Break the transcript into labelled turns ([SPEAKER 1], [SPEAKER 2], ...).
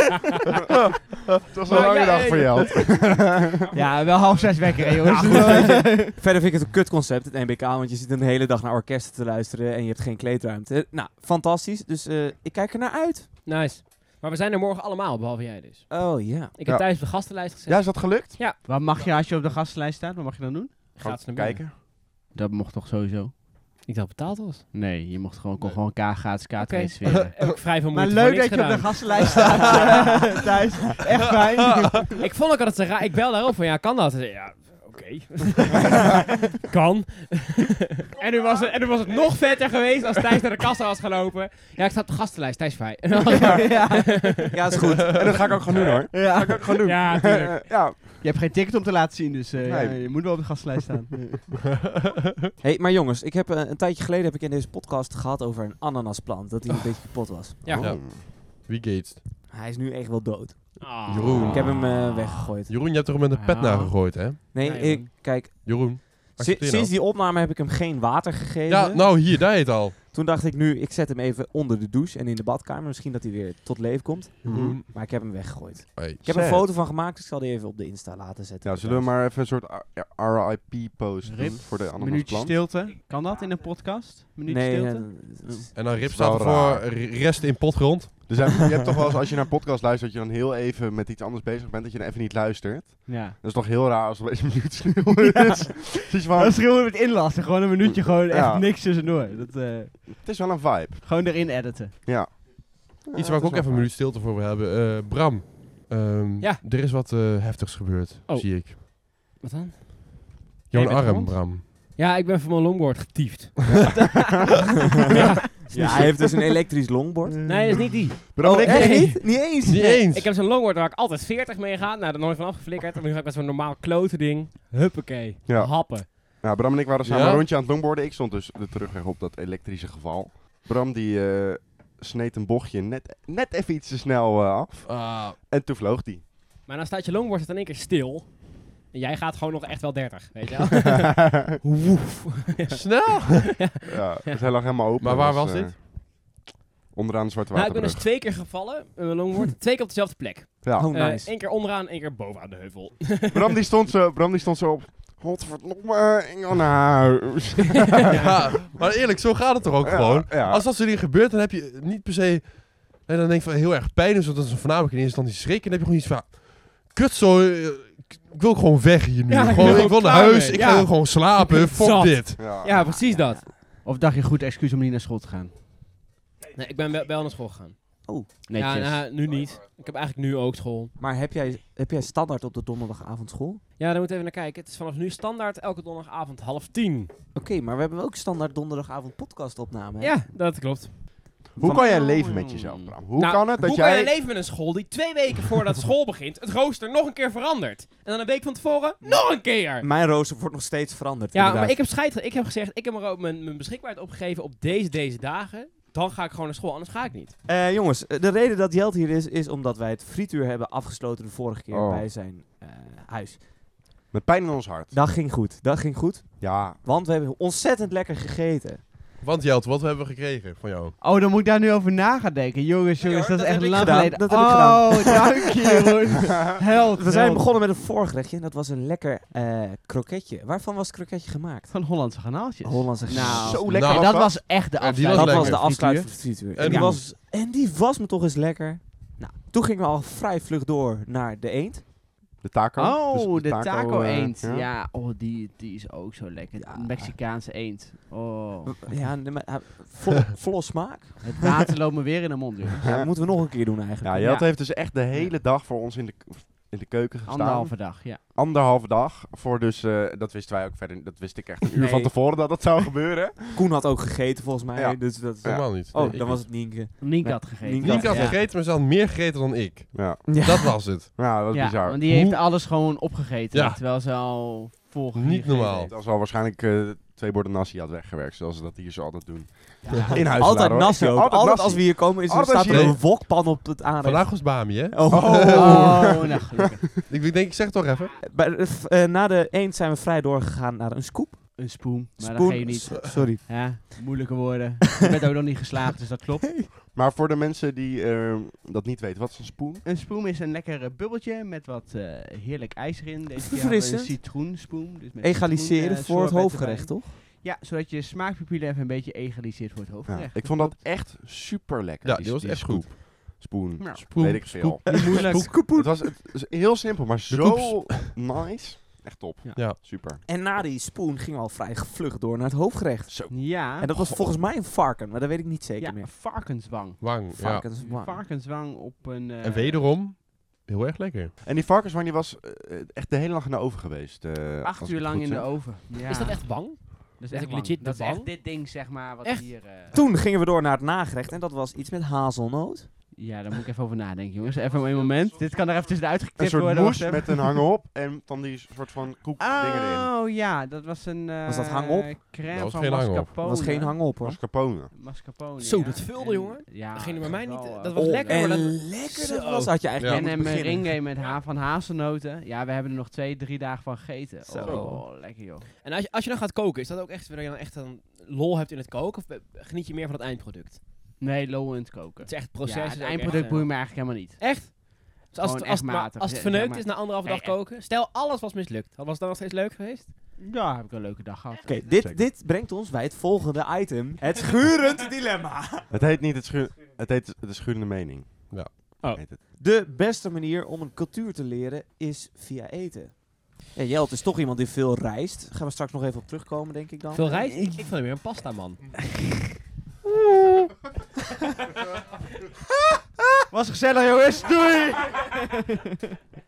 [SPEAKER 1] Het was een
[SPEAKER 2] Maar
[SPEAKER 1] lange
[SPEAKER 2] ja, eh,
[SPEAKER 1] dag
[SPEAKER 2] ja,
[SPEAKER 1] voor
[SPEAKER 2] ja.
[SPEAKER 1] Jelte.
[SPEAKER 3] Ja, wel half zes wekker, hè, jongens.
[SPEAKER 4] Verder vind ik het een kut concept, het NBK. Want je zit een hele dag naar orkesten te luisteren en je hebt geen kleedruimte. Nou, fantastisch. Dus eh, ik kijk er naar uit.
[SPEAKER 2] Nice. Maar we zijn er morgen allemaal, behalve jij dus.
[SPEAKER 4] Oh ja.
[SPEAKER 2] Ik heb
[SPEAKER 1] Ja.
[SPEAKER 2] thuis op de gastenlijst gezet.
[SPEAKER 1] Ja, is dat gelukt?
[SPEAKER 3] Wat mag je als je op de gastenlijst staat? Wat mag je dan doen?
[SPEAKER 2] Gaat ze naar binnen.
[SPEAKER 1] Kijken.
[SPEAKER 3] Dat mocht toch sowieso?
[SPEAKER 2] Ik dacht betaald was.
[SPEAKER 3] Nee, je mocht gewoon, kon
[SPEAKER 5] Nee.
[SPEAKER 3] gewoon ka gratis kaart
[SPEAKER 2] Oké. Heb ik vrij veel
[SPEAKER 3] Maar
[SPEAKER 2] moeite
[SPEAKER 3] leuk dat je
[SPEAKER 2] gedaan.
[SPEAKER 3] op de gastenlijst staat thuis. Echt fijn.
[SPEAKER 2] Ik vond ook altijd zo raar. Ik belde daarop van, ja, kan dat? Ze zei, Ja, oké. kan. en, nu was het, en nu was het nog vetter geweest als Thijs naar de kassa was gelopen. Ja, ik sta op de gastenlijst, Thijs vrij.
[SPEAKER 4] Ja, is goed.
[SPEAKER 1] En dat ga ik ook gewoon doen hoor.
[SPEAKER 3] Ja.
[SPEAKER 1] Dat ga ik ook gewoon doen.
[SPEAKER 2] ja, tuurlijk.
[SPEAKER 1] Eh, ja.
[SPEAKER 3] Je hebt geen ticket om te laten zien, dus eh,
[SPEAKER 1] Nee.
[SPEAKER 3] ja, je moet wel op de gastenlijst staan.
[SPEAKER 4] Hey, maar jongens, ik heb, eh, een tijdje geleden heb ik in deze podcast gehad over een ananasplant. Dat hij een beetje kapot was.
[SPEAKER 2] Ja.
[SPEAKER 1] Oh.
[SPEAKER 5] wie gates?
[SPEAKER 4] Hij is nu echt wel dood.
[SPEAKER 2] Ah.
[SPEAKER 5] Jeroen.
[SPEAKER 4] Ik heb hem eh, weggegooid.
[SPEAKER 5] Jeroen, je hebt er met een pet
[SPEAKER 2] Ja.
[SPEAKER 5] naar gegooid, hè?
[SPEAKER 4] Nee,
[SPEAKER 2] Ja,
[SPEAKER 4] ik,
[SPEAKER 2] jongen.
[SPEAKER 4] kijk,
[SPEAKER 5] Jeroen.
[SPEAKER 4] si-
[SPEAKER 5] accepteer
[SPEAKER 4] sinds
[SPEAKER 5] dat.
[SPEAKER 4] die opname heb ik hem geen water gegeven.
[SPEAKER 5] Ja, nou, hier, daar heet al.
[SPEAKER 4] Toen dacht ik nu, ik zet hem even onder de douche en in de badkamer. Misschien dat hij weer tot leven komt.
[SPEAKER 1] Mhm.
[SPEAKER 4] Mm-hmm.
[SPEAKER 5] Jeroen.
[SPEAKER 4] Maar ik heb hem weggegooid.
[SPEAKER 5] Hey.
[SPEAKER 4] Ik heb een
[SPEAKER 1] Sad.
[SPEAKER 4] foto van gemaakt, dus ik zal die even op de Insta laten zetten.
[SPEAKER 1] Ja, zullen we maar even een soort RIP post doen
[SPEAKER 3] Rip.
[SPEAKER 1] Dus voor de
[SPEAKER 3] Minuutje
[SPEAKER 1] ananasplan?
[SPEAKER 3] stilte. Kan dat in een podcast? Minuutje
[SPEAKER 4] Nee,
[SPEAKER 3] stilte?
[SPEAKER 4] eh, het is-
[SPEAKER 5] En dan Rip
[SPEAKER 1] is wel
[SPEAKER 5] staat er voor
[SPEAKER 1] raar.
[SPEAKER 5] r- rest in potgrond.
[SPEAKER 1] Dus heb- je hebt toch wel eens, als je naar een podcast luistert, dat je dan heel even met iets anders bezig bent, dat je dan even niet luistert.
[SPEAKER 3] Ja.
[SPEAKER 1] Dat is toch heel raar als er opeens een minuut sneeuw is. Het is,
[SPEAKER 3] Dan
[SPEAKER 1] van,
[SPEAKER 3] schreeuwen we het inlassen. Gewoon een minuutje, gewoon echt
[SPEAKER 1] Ja.
[SPEAKER 3] niks tussendoor. Dat, eh,
[SPEAKER 1] het is wel een vibe.
[SPEAKER 3] gewoon erin editen.
[SPEAKER 5] Iets waar ik ook even een minuut stilte voor wil hebben. Eh, Bram, ehm,
[SPEAKER 2] Ja.
[SPEAKER 5] er is wat eh, heftigs gebeurd,
[SPEAKER 2] Oh.
[SPEAKER 5] zie ik.
[SPEAKER 2] Wat dan?
[SPEAKER 5] Jouw
[SPEAKER 2] Jij bent
[SPEAKER 5] arm,
[SPEAKER 2] gewond?
[SPEAKER 5] Bram.
[SPEAKER 2] Ja, ik ben van mijn longboard getiefd.
[SPEAKER 4] Ja, hij heeft dus een elektrisch longboard.
[SPEAKER 2] Nee, dat is niet die.
[SPEAKER 1] Bram, ik
[SPEAKER 4] echt
[SPEAKER 2] nee.
[SPEAKER 4] niet? Niet eens?
[SPEAKER 5] Niet
[SPEAKER 2] Nee,
[SPEAKER 5] eens.
[SPEAKER 2] Ik heb zo'n longboard waar ik altijd 40 mee ga. Nou, daar nooit van afgeflikkerd. En nu ga ik met zo'n normaal klote ding. Huppakee.
[SPEAKER 1] Ja.
[SPEAKER 2] Happen.
[SPEAKER 1] Ja, Nou, Bram en ik waren samen
[SPEAKER 5] Ja?
[SPEAKER 1] een rondje aan het longboarden. Ik stond dus de terugweg op dat elektrische geval. Bram die eh, sneed een bochtje net, net even iets te snel eh, af.
[SPEAKER 5] Ah,
[SPEAKER 1] En toen vloog die.
[SPEAKER 2] Maar dan staat je longboard staat in één keer stil. En jij gaat gewoon nog echt wel 30. Weet je wel? Nou, Woef.
[SPEAKER 5] snel!
[SPEAKER 1] ja, dus hij lag helemaal open.
[SPEAKER 5] Maar waar was
[SPEAKER 1] eh,
[SPEAKER 5] dit?
[SPEAKER 1] Onderaan de Zwarte
[SPEAKER 2] Nou, ik ben
[SPEAKER 1] Waterbrug.
[SPEAKER 2] dus twee keer gevallen met mijn longboard. Twee keer op dezelfde plek.
[SPEAKER 1] Ja.
[SPEAKER 4] Oh,
[SPEAKER 2] Eh,
[SPEAKER 4] nice.
[SPEAKER 2] Eén keer onderaan, één keer bovenaan de heuvel.
[SPEAKER 1] Bram, die stond zo, Bram die stond zo op. Godverdomme, ik wil naar huis.
[SPEAKER 5] ja, maar eerlijk, zo gaat het toch ook gewoon?
[SPEAKER 1] Ja, ja.
[SPEAKER 5] Als dat soort dingen gebeurt, dan heb je niet per se... En dan denk je van heel erg pijn is, want dat is voornamelijk in eerste instantie schrik. En dan heb je gewoon iets van... Kut zo, eh, ik ik wil gewoon weg hier nu.
[SPEAKER 2] Ja, ik ben
[SPEAKER 5] gewoon,
[SPEAKER 2] er
[SPEAKER 5] ik wil
[SPEAKER 2] ook
[SPEAKER 5] naar
[SPEAKER 2] klaar
[SPEAKER 5] huis,
[SPEAKER 2] mee.
[SPEAKER 5] ik
[SPEAKER 2] Ja.
[SPEAKER 5] wil gewoon slapen,
[SPEAKER 2] Ik ben
[SPEAKER 5] fuck
[SPEAKER 2] zat.
[SPEAKER 5] dit.
[SPEAKER 1] Ja.
[SPEAKER 2] Ja, precies dat.
[SPEAKER 3] Of dacht je goed excuus om niet naar school te gaan?
[SPEAKER 2] Nee, ik ben wel, wel naar school gegaan.
[SPEAKER 3] Netjes.
[SPEAKER 2] Ja, nou, nu niet. Ik heb eigenlijk nu ook school.
[SPEAKER 4] Maar heb jij, heb jij standaard op de donderdagavond school?
[SPEAKER 2] Ja, daar moeten we even naar kijken. Het is vanaf nu standaard elke donderdagavond half tien.
[SPEAKER 4] Oké, maar we hebben ook standaard donderdagavond podcastopname. hè?
[SPEAKER 2] Ja, dat klopt.
[SPEAKER 1] Hoe kan jij leven met jezelf, Bram? Hoe
[SPEAKER 2] Nou,
[SPEAKER 1] kan het dat
[SPEAKER 2] hoe kan
[SPEAKER 1] jij...
[SPEAKER 2] je leven met een school die twee weken voordat school begint het rooster nog een keer verandert? En dan een week van tevoren nog een keer!
[SPEAKER 4] Mijn rooster wordt nog steeds veranderd.
[SPEAKER 2] Ja,
[SPEAKER 4] inderdaad.
[SPEAKER 2] maar ik heb scheid. ge- Ik heb gezegd, ik heb er ook mijn, mijn beschikbaarheid opgegeven op deze, deze dagen. Dan ga ik gewoon naar school, anders ga ik niet.
[SPEAKER 4] Eh, jongens, eh, de reden dat Jelt hier is, is omdat wij het frietuur hebben afgesloten de vorige keer
[SPEAKER 1] Oh.
[SPEAKER 4] bij zijn eh, huis.
[SPEAKER 1] Met pijn in ons hart.
[SPEAKER 4] Dat ging goed, dat ging goed.
[SPEAKER 1] Ja.
[SPEAKER 4] Want we hebben ontzettend lekker gegeten.
[SPEAKER 5] Want Jelt, wat hebben we gekregen van jou?
[SPEAKER 3] Oh, dan moet ik daar nu over na gaan denken. Jongens,
[SPEAKER 2] Nee
[SPEAKER 3] jongens,
[SPEAKER 2] hoor,
[SPEAKER 3] dat
[SPEAKER 2] dat
[SPEAKER 3] is echt
[SPEAKER 2] heb
[SPEAKER 3] lang
[SPEAKER 2] ik
[SPEAKER 4] gedaan.
[SPEAKER 3] geleden.
[SPEAKER 4] Dat heb ik
[SPEAKER 3] oh, dank je, Jeroen. Held.
[SPEAKER 4] We zijn
[SPEAKER 3] held.
[SPEAKER 4] begonnen met een voorgerechtje en dat was een lekker eh kroketje. Waarvan was het kroketje gemaakt?
[SPEAKER 3] Van Hollandse garnaaltjes.
[SPEAKER 4] Hollandse
[SPEAKER 3] Nou,
[SPEAKER 1] Zo lekker
[SPEAKER 3] En
[SPEAKER 5] Nou,
[SPEAKER 1] was
[SPEAKER 3] dat
[SPEAKER 1] dat.
[SPEAKER 3] was echt de
[SPEAKER 5] Ja, die
[SPEAKER 3] afsluiting.
[SPEAKER 4] dat was
[SPEAKER 5] lekker.
[SPEAKER 4] de
[SPEAKER 3] afsluiting.
[SPEAKER 4] afsluiting van het frituur.
[SPEAKER 5] En
[SPEAKER 4] En die,
[SPEAKER 5] hoe-
[SPEAKER 4] was, en die was me toch eens lekker. Nou, toen gingen we al vrij vlug door naar de eend.
[SPEAKER 1] De taco. Dus
[SPEAKER 3] Oh, de taco
[SPEAKER 1] eh,
[SPEAKER 3] eend.
[SPEAKER 1] ja.
[SPEAKER 3] Ja, oh, die, die is ook zo lekker.
[SPEAKER 4] Ja.
[SPEAKER 3] De Mexicaanse eend. Oh.
[SPEAKER 4] Ja, nee, maar, eh, volle, volle smaak.
[SPEAKER 3] Het water loopt me weer in de mond, jongens.
[SPEAKER 4] Ja, dat moeten we nog een keer doen
[SPEAKER 1] Ja,
[SPEAKER 4] eigenlijk.
[SPEAKER 1] Jelt
[SPEAKER 3] Ja.
[SPEAKER 1] heeft dus echt de hele dag voor ons in de, in de keuken gestaan.
[SPEAKER 3] Anderhalve dag, ja.
[SPEAKER 1] Anderhalve dag. Voor dus, eh, dat wisten wij ook verder, niet. dat wist ik echt een uur
[SPEAKER 2] Nee.
[SPEAKER 1] van tevoren dat dat zou gebeuren.
[SPEAKER 4] Koen had ook gegeten volgens mij.
[SPEAKER 1] Ja.
[SPEAKER 4] Dus dat is
[SPEAKER 1] Ja.
[SPEAKER 5] Helemaal niet.
[SPEAKER 4] Oh,
[SPEAKER 5] Ik
[SPEAKER 4] dan
[SPEAKER 5] niet.
[SPEAKER 4] was het Nienke.
[SPEAKER 3] Nienke
[SPEAKER 4] Nee,
[SPEAKER 3] had gegeten.
[SPEAKER 4] Nienke
[SPEAKER 5] Nienke had
[SPEAKER 3] Ja.
[SPEAKER 5] gegeten, maar ze had meer gegeten dan ik.
[SPEAKER 1] Ja,
[SPEAKER 4] Ja.
[SPEAKER 5] Dat was het.
[SPEAKER 1] ja dat was
[SPEAKER 3] Ja,
[SPEAKER 1] bizar.
[SPEAKER 3] want die heeft
[SPEAKER 5] Hoe-
[SPEAKER 3] alles gewoon opgegeten.
[SPEAKER 5] Ja.
[SPEAKER 3] Terwijl ze al vol
[SPEAKER 5] Niet
[SPEAKER 3] gegeten
[SPEAKER 5] normaal.
[SPEAKER 3] heeft.
[SPEAKER 1] Dat zal waarschijnlijk eh, twee borden nasi had weggewerkt, zoals ze dat hier zo altijd doen.
[SPEAKER 3] Ja.
[SPEAKER 1] In huis
[SPEAKER 4] Altijd nasi ook. Altijd,
[SPEAKER 1] nasi.
[SPEAKER 4] als we hier komen is er,
[SPEAKER 1] Altijd
[SPEAKER 4] staat er
[SPEAKER 5] hier.
[SPEAKER 4] een wokpan op het aanrecht.
[SPEAKER 5] Vandaag was Bami, hè?
[SPEAKER 4] Oh.
[SPEAKER 3] Oh, nou gelukkig.
[SPEAKER 5] Ik denk, ik zeg het toch even.
[SPEAKER 4] Bij de- f- eh, na de eend zijn we vrij doorgegaan naar een scoop.
[SPEAKER 3] Een spoen, maar dat
[SPEAKER 4] Spoon-
[SPEAKER 3] ga je niet.
[SPEAKER 4] S- Sorry.
[SPEAKER 3] Ja, moeilijke woorden. Je bent ook nog niet geslaagd, dus dat klopt.
[SPEAKER 1] Maar voor de mensen die eh, dat niet weten, wat is een spoen?
[SPEAKER 3] Een spoen is een lekker eh, bubbeltje met wat eh, heerlijk ijs erin. Deze keer hadden we
[SPEAKER 4] Verfrissend.
[SPEAKER 3] een citroenspoen. Dus met citroen,
[SPEAKER 4] Egaliseren
[SPEAKER 3] eh,
[SPEAKER 4] voor het
[SPEAKER 3] sorbet
[SPEAKER 4] hoofdgerecht, toch?
[SPEAKER 3] erbij. Ja, zodat je smaakpapillen even een beetje egaliseert voor het
[SPEAKER 1] Ja,
[SPEAKER 3] hoofdgerecht.
[SPEAKER 1] ik vond dat echt super lekker.
[SPEAKER 5] Ja, die was echt goed.
[SPEAKER 1] Spoen.
[SPEAKER 3] Nou.
[SPEAKER 5] Spoen,
[SPEAKER 1] Weet ik veel.
[SPEAKER 5] spoen,
[SPEAKER 3] moeilijk.
[SPEAKER 5] spoen.
[SPEAKER 1] Het was het, is heel simpel, maar zo nice. Echt top.
[SPEAKER 3] Ja.
[SPEAKER 5] Ja.
[SPEAKER 1] Super.
[SPEAKER 4] En na die spoen gingen we al vrij vlug door naar het hoofdgerecht.
[SPEAKER 1] Zo.
[SPEAKER 3] Ja,
[SPEAKER 4] En dat was volgens mij een varken, maar dat weet ik niet zeker
[SPEAKER 3] ja,
[SPEAKER 4] meer.
[SPEAKER 3] varkenswang.
[SPEAKER 5] Wang, ja.
[SPEAKER 4] Varkenswang.
[SPEAKER 3] Varkenswang op een... eh,
[SPEAKER 5] En wederom, heel erg lekker.
[SPEAKER 1] En die varkenswang die was eh, echt de hele dag in de oven geweest. eh,
[SPEAKER 3] Acht
[SPEAKER 1] als ik
[SPEAKER 3] uur
[SPEAKER 1] het
[SPEAKER 3] lang
[SPEAKER 1] goed
[SPEAKER 3] in de
[SPEAKER 1] zeg.
[SPEAKER 3] oven. Ja.
[SPEAKER 2] Is dat echt bang?
[SPEAKER 3] Dat is
[SPEAKER 2] Dat
[SPEAKER 3] echt
[SPEAKER 2] ik
[SPEAKER 3] lang.
[SPEAKER 2] legit de
[SPEAKER 3] Dat is echt
[SPEAKER 2] bang?
[SPEAKER 3] dit ding, zeg maar, wat
[SPEAKER 2] Echt?
[SPEAKER 3] hier... eh,
[SPEAKER 4] Toen gingen we door naar het nagerecht en dat was iets met hazelnoot.
[SPEAKER 3] ja, daar moet ik even over nadenken, jongens. Even een moment. Dit kan er even tussenuit
[SPEAKER 1] Een
[SPEAKER 3] geknipt
[SPEAKER 1] soort
[SPEAKER 3] worden.
[SPEAKER 1] moes
[SPEAKER 3] wacht even.
[SPEAKER 1] met een hangen op en dan die soort van koek dingen erin.
[SPEAKER 3] Oh ja, dat was een. eh,
[SPEAKER 4] Was dat hang-op?
[SPEAKER 3] Crème
[SPEAKER 5] Dat was
[SPEAKER 3] van
[SPEAKER 5] geen
[SPEAKER 4] Dat
[SPEAKER 5] hang-op.
[SPEAKER 2] Oh,
[SPEAKER 3] mascarpone.
[SPEAKER 4] was geen hang op hoor.
[SPEAKER 1] Mascarpone.
[SPEAKER 3] Mascarpone.
[SPEAKER 2] Zo,
[SPEAKER 3] ja.
[SPEAKER 2] dat vulde,
[SPEAKER 3] En-
[SPEAKER 2] jongen.
[SPEAKER 3] Ja.
[SPEAKER 2] Dat ging er bij mij niet,
[SPEAKER 3] wel,
[SPEAKER 2] eh,
[SPEAKER 3] eh,
[SPEAKER 2] dat was lekker,
[SPEAKER 4] en
[SPEAKER 2] maar dat-
[SPEAKER 4] lekker dat
[SPEAKER 2] Zo.
[SPEAKER 4] was, had je eigenlijk
[SPEAKER 5] Ja.
[SPEAKER 4] niet
[SPEAKER 3] En
[SPEAKER 4] moeten
[SPEAKER 3] een
[SPEAKER 4] beginnen.
[SPEAKER 3] meringue met ha van hazelnoten. Ja, we hebben er nog twee, drie dagen van gegeten.
[SPEAKER 4] Zo.
[SPEAKER 3] Oh, lekker joh.
[SPEAKER 2] En als je, als je dan gaat koken, is dat ook echt waar je dan echt een lol hebt in het koken? Of be- geniet je meer van het eindproduct?
[SPEAKER 3] Nee, low in het koken.
[SPEAKER 2] Het is echt het proces.
[SPEAKER 3] Ja,
[SPEAKER 2] is
[SPEAKER 3] het
[SPEAKER 2] ook
[SPEAKER 3] eindproduct
[SPEAKER 2] echt,
[SPEAKER 3] boeit me eigenlijk helemaal niet.
[SPEAKER 2] eh, Echt? Dus als,
[SPEAKER 3] Gewoon
[SPEAKER 2] het,
[SPEAKER 3] echt
[SPEAKER 2] als, het, maar-
[SPEAKER 3] matig.
[SPEAKER 2] als het
[SPEAKER 3] Zeg
[SPEAKER 2] verneukt
[SPEAKER 3] maar-
[SPEAKER 2] is na anderhalve dag
[SPEAKER 3] Nee, echt.
[SPEAKER 2] koken, stel alles was mislukt. Was het dan nog steeds leuk geweest?
[SPEAKER 3] Ja, heb ik een leuke dag gehad.
[SPEAKER 4] Oké, dit, dit brengt ons bij het volgende item. Het schurend dilemma.
[SPEAKER 1] Het heet niet het schuur. Het heet De Schurende Mening.
[SPEAKER 5] Ja.
[SPEAKER 2] Oh.
[SPEAKER 1] Heet het.
[SPEAKER 4] De beste manier om een cultuur te leren is via eten. Ja, Jelt is toch iemand die veel reist. Gaan we straks nog even op terugkomen, denk ik dan.
[SPEAKER 2] Veel rijst? Ik vind hem weer een pasta, man.
[SPEAKER 3] Was gezellig, jongens. Doei!